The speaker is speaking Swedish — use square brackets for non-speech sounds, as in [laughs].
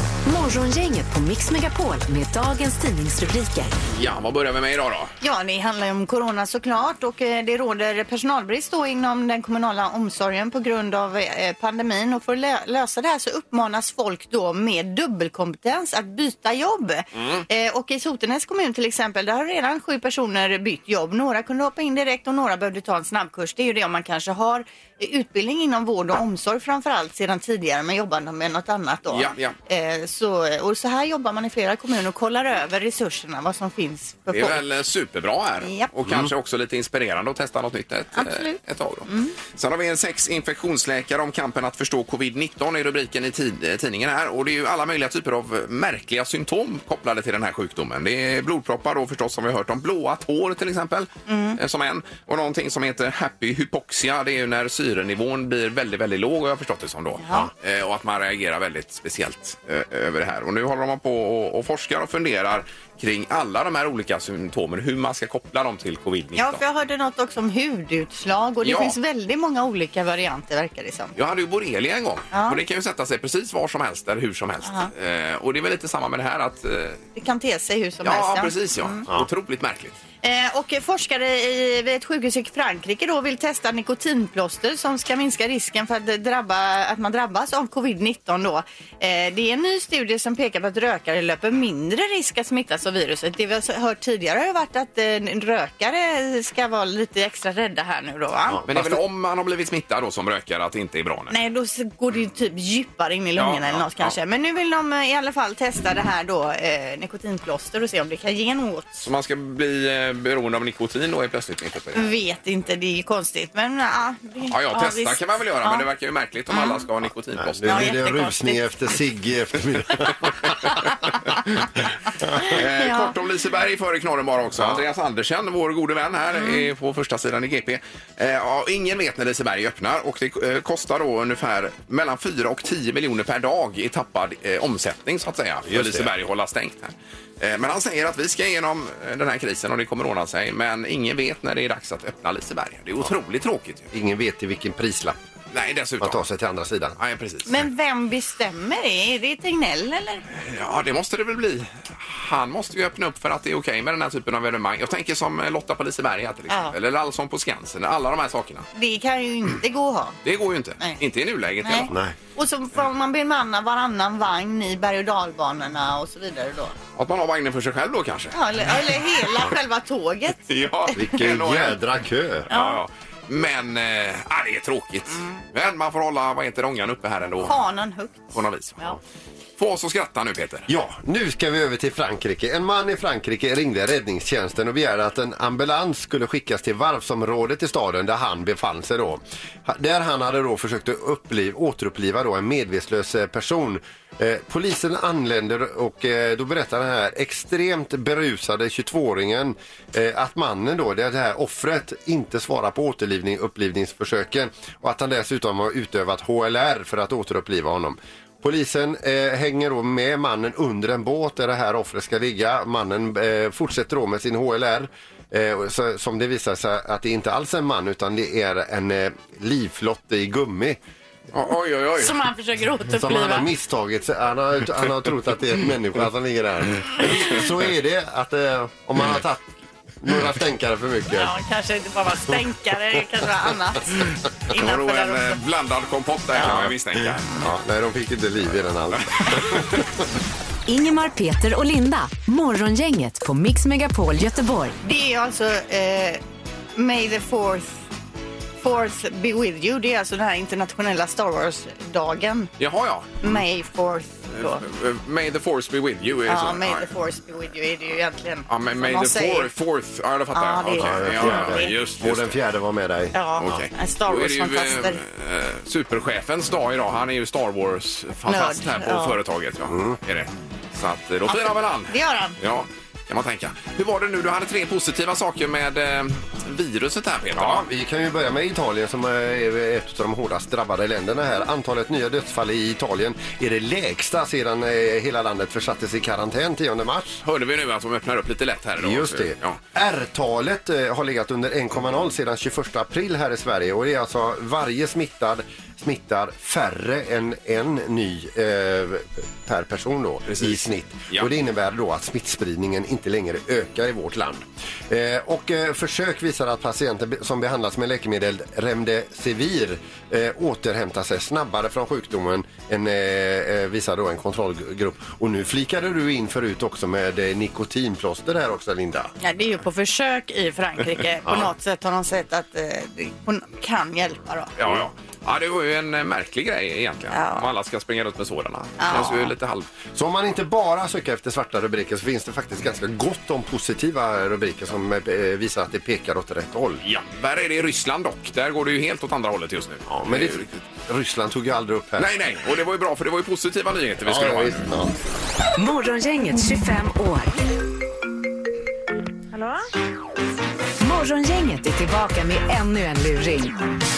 Morgongänget på Mix Megapol med dagens tidningsrubriker. Ja, vad börjar vi med idag då? Ja, det handlar ju om corona såklart och eh, det råder personalbrist då inom den kommunala omsorgen på grund av eh, pandemin och för att lö- lösa det här så uppmanas folk då med dubbelkompetens att byta jobb. Mm. Eh, Och i Sotenäs kommun till exempel, där har redan sju personer bytt jobb. Några kunde hoppa in direkt och några behövde ta en snabbkurs. Det är ju det om man kanske har utbildning inom vård och omsorg framförallt sedan tidigare men jobbar de med något annat då. Ja, ja. Eh, Så, och så här jobbar man i flera kommuner och kollar över resurserna, vad som finns för Det är folk. väl eh, superbra här Japp. och kanske också lite inspirerande att testa något nytt ett, Absolut. eh, ett tag. Då. Mm. Sen har vi en sex infektionsläkare om kampen att förstå covid-19 i rubriken i tid, eh, tidningen här och det är ju alla möjliga typer av märkliga symptom kopplade till den här sjukdomen. Det är blodproppar då förstås som vi har hört om, blåa tår till exempel Mm. eh, som en och någonting som heter happy hypoxia det är ju när syrenivån blir väldigt, väldigt låg har jag förstått det som då. Ja. Eh, och att man reagerar väldigt speciellt eh, över det här. Och nu håller de på och, och forskar och funderar kring alla de här olika symptomen, hur man ska koppla dem till covid-19. Ja, för jag hörde något också om hudutslag och det Ja. finns väldigt många olika varianter verkar det som. Jag hade ju borrelia en gång Ja. och det kan ju sätta sig precis var som helst eller hur som helst. Eh, och det är väl lite samma med det här att... Eh, Det kan te sig hur som helst. ja, precis ja. Mm. Otroligt märkligt. Eh, Och forskare i, vid ett sjukhus i Frankrike då vill testa nikotinplåster som ska minska risken för att, drabba, att man drabbas av covid-19. Då. Eh, Det är en ny studie som pekar på att rökare löper mindre risk att smittas av viruset. Det vi har hört tidigare har ju varit att eh, rökare ska vara lite extra rädda här nu då. Va? Men det är väl om man har blivit smittad då som rökare att det inte är bra nu. Nej, då s- går det ju typ djupare in i Ja, lungorna eller ja, något kanske. ja. Men nu vill de eh, i alla fall testa det här då, eh, nikotinplåster och se om det kan ge något. Så man ska bli eh, beroende av nikotin då är plötsligt inte på det. Vet inte, det är ju konstigt. Men ja, det, Ja, ja, testa visst. kan man väl göra, Ja. men det verkar ju märkligt om alla ska ha nikotinplåster. Nu Ja, blir det en jättekonstigt. rusning efter cigg i eftermiddag. [laughs] Eh, Ja. Kort om Liseberg före knorren bara också. Andreas Andersen, vår gode vän här Mm. är på första sidan i GP. Eh, ja, ingen vet när Liseberg öppnar och det eh, kostar då ungefär mellan 4 och 10 miljoner per dag i tappad eh, omsättning så att säga. För Just det. Liseberg att hålla stängt här. Eh, men han säger att vi ska igenom eh, den här krisen och det kommer ordna sig. Men ingen vet när det är dags att öppna Liseberg. Det är otroligt tråkigt ju. Ingen vet till vilken prislapp Nej, man tar dessutom. sig till andra sidan. Nej, precis. Men vem bestämmer det? Är det Tegnell eller? Ja, det måste det väl bli. Han måste ju öppna upp för att det är okej med den här typen av evenemang. Jag tänker som eh, Lotta på Liseberg här till exempel, eller Allsång på Skansen, alla de här sakerna. Det kan ju inte gå att ha. Det går ju inte. Nej. Inte i nuläget i alla Nej. fall. Nej. Och så får man bemanna varannan vagn i berg och dalbanorna och så vidare då. Att man har vagnen för sig själv då kanske. Ja, eller, eller hela själva tåget. [laughs] Ja, Vilken en och en. jädra kö. Ja, ja. Men, eh, ah, det är tråkigt. Mm. Men man får hålla, vad heter det, ångan uppe här ändå. Fanan högt. På något vis. Ja. Få oss att skratta nu Peter. Ja, nu ska vi över till Frankrike. En man i Frankrike ringde räddningstjänsten och begärde att en ambulans skulle skickas till varvsområdet i staden där han befann sig då. Ha- Där han hade då försökt att uppliv, återuppliva då en medvetslös eh, person. Eh, polisen anländer och eh, då berättar den här extremt berusade 22-åringen eh, att mannen då, det här offret, inte svarar på återlivning, upplivningsförsöken och att han dessutom har utövat HLR för att återuppliva honom. Polisen eh, hänger då med mannen under en båt där det här offret ska ligga. Mannen eh, fortsätter då med sin HLR. Eh, och så, som det visar sig att det inte alls är en man utan det är en eh, livflott i gummi. Oj, oj, oj. Som han försöker Som han har återuppliva. misstagit sig. Han har, han har trott att det är en människa att han ligger där. Så är det att eh, om man har tagit några stänkare för mycket. Ja, kanske inte bara vara stänkare, det kanske var annat. Det var nog Innanför en där eh, också. blandad kompott där kan man ju misstänka. Ja, nej, de fick inte liv i den alls. Ingemar, Peter och Linda. Morgongänget på Mix Megapol Göteborg. Det är alltså eh, May the fourth, fourth be with you. Det är alltså den här internationella Star Wars-dagen. Jaha, ja. May fourth då. Eh, Mm. May the force be with you. är det Ja, så? May Ja. the force be with you är det ju egentligen. Ja, men som May man the säger. fourth, fourth. Ja, det fattar Ja, jag. det- Okej. den Ja, ja, fjärde. just, Och just den det. fjärde var med dig. Ja, Okej. en Star Då är det ju, Wars-fantaster. eh, eh, Superchefens dag idag. Han är ju Star Wars-fantast Nörd, här på ja. företaget. Ja. Mm. Är det. Så att, eh, då firar väl han. Det gör han. Ja, kan man tänka. Hur var det nu? Du hade tre positiva saker med eh, viruset här, Peter. Ja, va? vi kan ju börja med Italien som eh, är ett av de hårdast drabbade länderna här. Antalet nya dödsfall i Italien är det lägsta sedan eh, hela landet försattes i karantän 10 mars. Hörde vi nu att de öppnar upp lite lätt här idag? Just det. Ja. R-talet eh, har legat under 1,0 sedan 21 april här i Sverige och det är alltså varje smittad smittar färre än en ny eh, per person då, i snitt. Ja. Och det innebär då att smittspridningen inte längre ökar i vårt land. Eh, och eh, försök visar att patienter be- som behandlas med läkemedel Remdesivir eh, återhämtar sig snabbare från sjukdomen än eh, eh, visar då en kontrollgrupp. Och nu flikade du in förut också med eh, nikotinplåster här också Linda. Ja, det är ju på försök [laughs] i Frankrike. På något sätt har de sett att eh, det på- kan hjälpa. Då. Ja, Mm. ja. Ja, det var ju en eh, märklig grej egentligen. Ja. Om alla ska springa runt med sådana. Det Ja. känns ju lite halv... Så om man inte bara söker efter svarta rubriker så finns det faktiskt ganska gott om positiva rubriker som eh, visar att det pekar åt rätt håll. Ja, där är det i Ryssland dock. Där går det ju helt åt andra hållet just nu. Ja, Men det, är ju riktigt- Ryssland tog ju aldrig upp här. Nej, nej, och det var ju bra för det var ju positiva nyheter vi Ja, skulle ja, ha. visst. Ja. Morgongänget 25 år. Hallå? Morgongänget är tillbaka med ännu en luring.